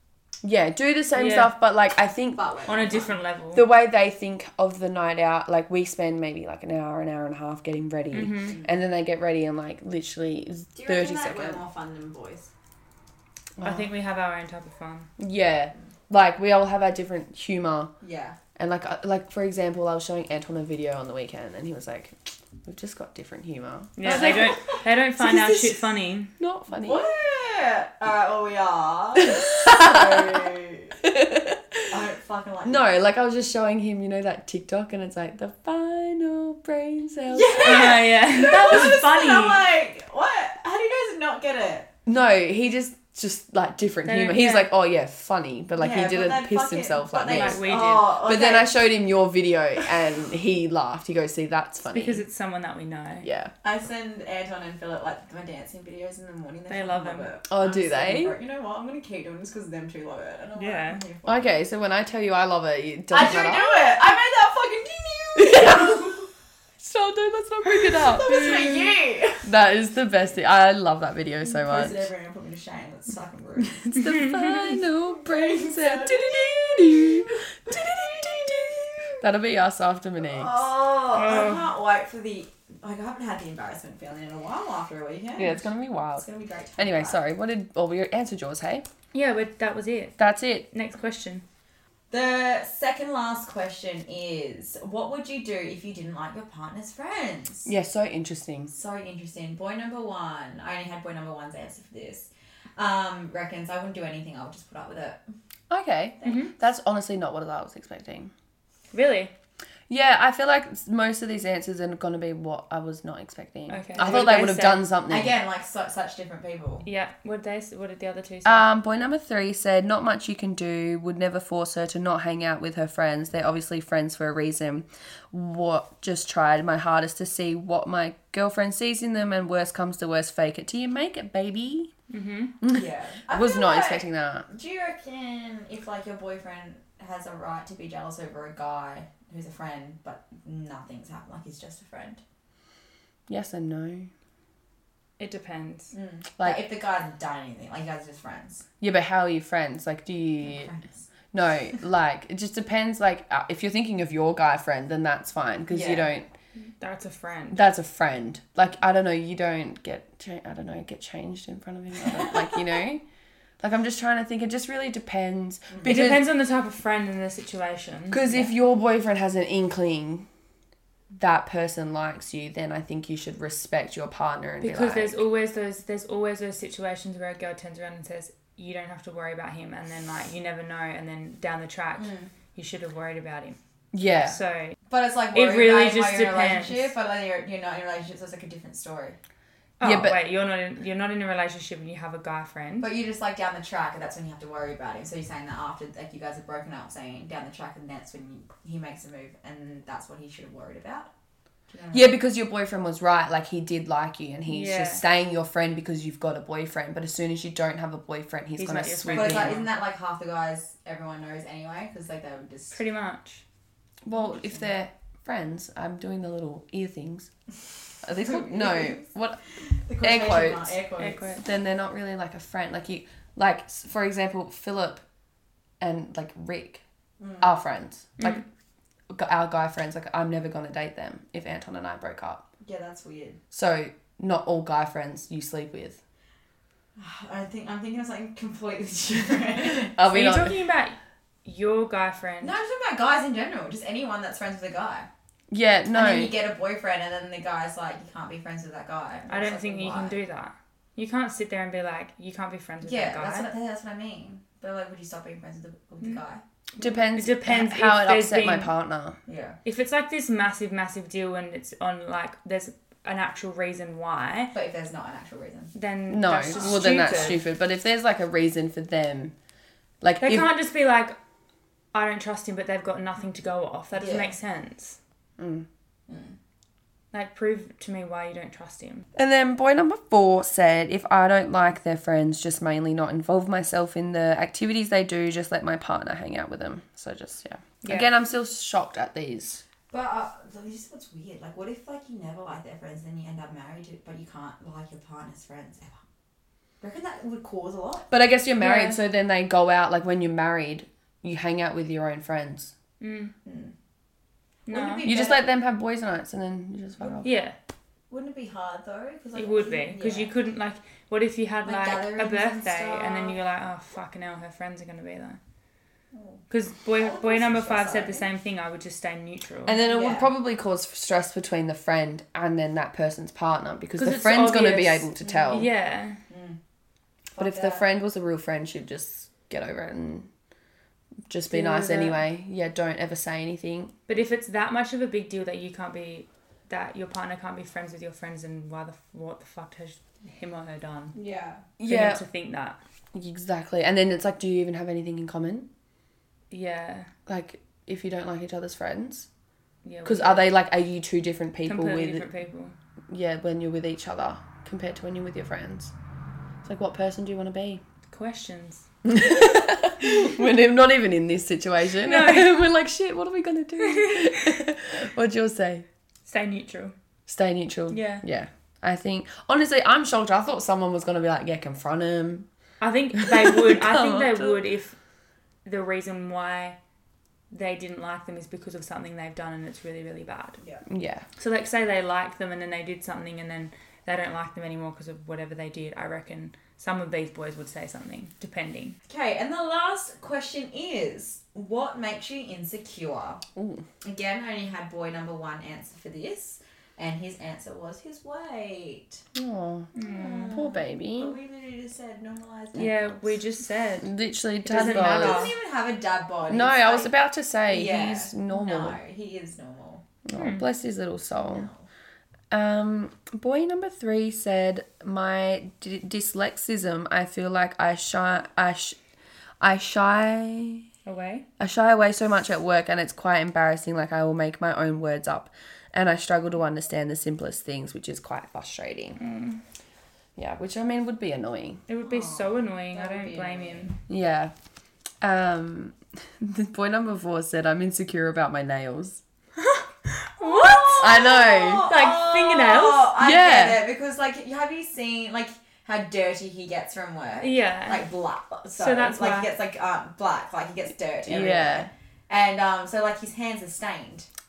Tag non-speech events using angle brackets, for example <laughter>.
Yeah, do the same Yeah. stuff, but like, I think But when on a different level. the way they think of the night out, like, we spend maybe like an hour, an hour and a half getting ready, Mhm. and then they get ready in like literally Mm-hmm. Do you 30 reckon that we're seconds. more fun than boys? I think we have our own type of fun. Yeah. Like, we all have our different humour. Yeah. And like I- like for example, I was showing Anton a video on the weekend, and he was like, "We've just got different humor. Yeah, they don't. They don't find our shit funny. <laughs> Not funny." What? Alright, well we are. so I don't fucking like <laughs> <laughs> No, like I was just showing him, you know, that TikTok, and it's like the final brain cells. Oh <laughs> yeah, that was funny. I'm like, what? How do you guys not get it? No, he just just like different They don't- humor. He's yeah. like, "Oh yeah, funny," but like Yeah, he but didn't they piss fucking- himself but they- like me. Like we did. Oh, But then okay. I showed him your video, and he laughed. He goes, "See, that's funny." because it's someone that we know. yeah. I send Anton and Philip like my dancing videos in the morning. They fucking love them. it. Oh, I'm do so they? over it. You know what? I'm gonna keep doing this because them two love it. And I'm Yeah. Like, I'm here for it. Okay, so when I tell you I love it, it I doesn't do do it. matter. I <laughs> made that fucking video. Stop, dude. Let's not bring it <laughs> up. that was for you. That is the best thing. I love that video so much. Posted everywhere and put me to shame. That's fucking rude. <laughs> It's the final brain cell. cell. Do-do-do-do. Do-do-do-do-do. That'll be us after Oh, Monique's. I Oh. can't wait for the. Like I haven't had the embarrassment feeling in a while after a weekend. Yeah, it's gonna be It's wild. gonna be great. to Anyway, have that. sorry. What did? Well, we answered yours. Hey, Yeah, but that was it. that's it. Next question. The second last question is: What would you do if you didn't like your partner's friends? Yeah, so interesting. So interesting. Boy number one. I only had boy number one's answer for this. Um, reckons I wouldn't do anything. I would just put up with it. Okay, Mhm. that's honestly not what I was expecting. Really? Yeah, I feel like s- most of these answers are gonna be what I was not expecting. Okay. I thought What did they they would have say? done something. Again, like su- such different people. Yeah. What did they? What did the other two say? Um, boy number three said, Not much you can do, would never force her to not hang out with her friends. They're obviously friends for a reason. What just tried my hardest to see what my girlfriend sees in them, and worst comes to worst, fake it till you make it, baby. Mm-hmm. yeah, <laughs> I was not expecting that. Do you reckon if like your boyfriend has a right to be jealous over a guy who's a friend, but nothing's happened, like he's just a friend? Yes and no. it depends. Like, Like, if the guy's done anything, like you guys are just friends. yeah, but how are you friends? Like, do you. Friends. No, like, it just depends. Like, uh, if you're thinking of your guy friend, then that's fine because Yeah. you don't. That's a friend. that's a friend. Like I don't know, you don't get cha- I don't know get changed in front of him. I don't- like you know, <laughs> like I'm just trying to think. It just really depends It because depends on the type of friend and the situation. because if your boyfriend has an inkling that person likes you, then I think you should respect your partner and Because be like, there's always those there's always those situations where a girl turns around and says you don't have to worry about him, and then like you never know, and then down the track Mm. you should have worried about him. Mm. yeah, So But it's like It worrying really about it while just you're in a depends. relationship, but then you're, you're not in a relationship, so it's like a different story. oh, Yeah, but- wait, you're not in you're not in a relationship and you have a guy friend. But you just like down the track, and that's when you have to worry about him. So you're saying that after like you guys have broken up, saying down the track, and that's when you, he makes a move, and that's what he should have worried about. yeah, because your boyfriend was right. Like he did like you, and he's Yeah. just staying your friend because you've got a boyfriend. But as soon as you don't have a boyfriend, he's, He's gonna not your swoop friend But it's in. like, isn't that like half the guys everyone knows anyway? Because like they would just. Pretty much. Well, if they're friends, I'm doing the little ear things. Are <laughs> they called? No. What? The Air quotation quotes. mark, Air quotes. Air quotes. Then they're not really like a friend. Like you, like s- for example, Philip and like Rick Hmm. are friends. Like Mm. g- our guy friends. Like I'm never gonna date them if Anton and I broke up. Yeah, that's weird. So not all guy friends you sleep with. I think I'm thinking of something completely <laughs> different. Are Are we you not? talking about your guy friend? no, I'm talking about guys in general. Just anyone that's friends with a guy. Yeah, no. And then you get a boyfriend, and then the guy's like, you can't be friends with that guy. I It's don't like, think you why? can do that. You can't sit there and be like, you can't be friends with Yeah, that guy. Hmm. that's what, that's what I mean. But like, would you stop being friends with the, with the guy? depends. It depends h- how if it there's upset my been- partner. Yeah. if it's like this massive, massive deal and it's on like there's an actual reason why, But if there's not an actual reason. then No, that's just well then that's stupid. But if there's like a reason for them, like They if, can't just be like, I don't trust him, but they've got nothing to go off. That doesn't Yeah. make sense. Mm. Mm. Like, prove to me why you don't trust him. And then boy number four said, if I don't like their friends, just mainly not involve myself in the activities they do, just let my partner hang out with them. So just, yeah. Yeah. Again, I'm still shocked at these. But uh, like, this is what's weird. Like, what if like you never like their friends, then you end up married, to, but you can't like your partner's friends ever? Reckon that would cause a lot. But I guess you're married, Yeah. so then they go out, like when you're married, you hang out with your own friends. Mm. Mm. No. it be You just better- let them have boys' nights and then you just fuck off. Yeah, Wouldn't it be hard though? Cause, it would be because you couldn't like. What if you had Like like, a gatherings and birthday and then stuff. you're like, oh fucking hell, her friends are gonna be there. Oh. Because I boy, would boy also number feel five said the sorry. same thing. I would just stay neutral. And then it Yeah. would probably cause stress between the friend and then that person's partner because 'Cause the it's friend's going to be obvious. able to tell. yeah, Hmm. But if the friend was a real friend, she'd just get over it and just be Deal nice with it. anyway. Yeah, don't ever say anything. but if it's that much of a big deal that you can't be, that your partner can't be friends with your friends, and why the f- what the fuck has him or her done? Yeah. For him to think that. exactly. And then it's like, do you even have anything in common? Yeah. Like, if you don't like each other's friends, Yeah. because are they like, are you two different people completely with? different people? Yeah, when you're with each other compared to when you're with your friends. It's like, what person do you want to <laughs> be? <laughs> Questions. We're not even in this situation. No. <laughs> We're like, shit, what are we going to do? <laughs> <laughs> What'd yours say? Stay neutral. Stay neutral. Yeah. Yeah. I think honestly, I'm shocked. I thought someone was gonna be like, yeah, confront him. I think they would. I Come <laughs> think they on. would if the reason why they didn't like them is because of something they've done and it's really really bad. Yeah. So like say they like them and then they did something and then they don't like them anymore because of whatever they did. I reckon some of these boys would say something depending. Okay, and the last question is, what makes you insecure? Ooh. Again, I only had boy number one answer for this, and his answer was his weight. Oh, Mm. poor baby. But we literally just said normalized. Yeah, we just said Literally, doesn't dad matter. He doesn't bod. even have a dad body. No, It's I was like- about to say Yeah. he's normal. No, he is normal. Oh, bless his little soul. No. Um, boy number three said, "My d- dyslexism. I feel like I shy. I sh- I shy." away. I shy away so much at work and it's quite embarrassing. Like, I will make my own words up and I struggle to understand the simplest things, which is quite frustrating. Yeah, which I mean would be annoying. It would be so annoying. I that would don't be blame annoying. him. Yeah. Um, <laughs> the boy number four said, I'm insecure about my nails. What? I know. Like fingernails? Oh, I Yeah. get it because like, have you seen like how dirty he gets from work? Yeah. Like black. So, that's that's like why- he gets like uh, black. Like he gets dirt. Everywhere. Yeah. And um, so like his hands are stained.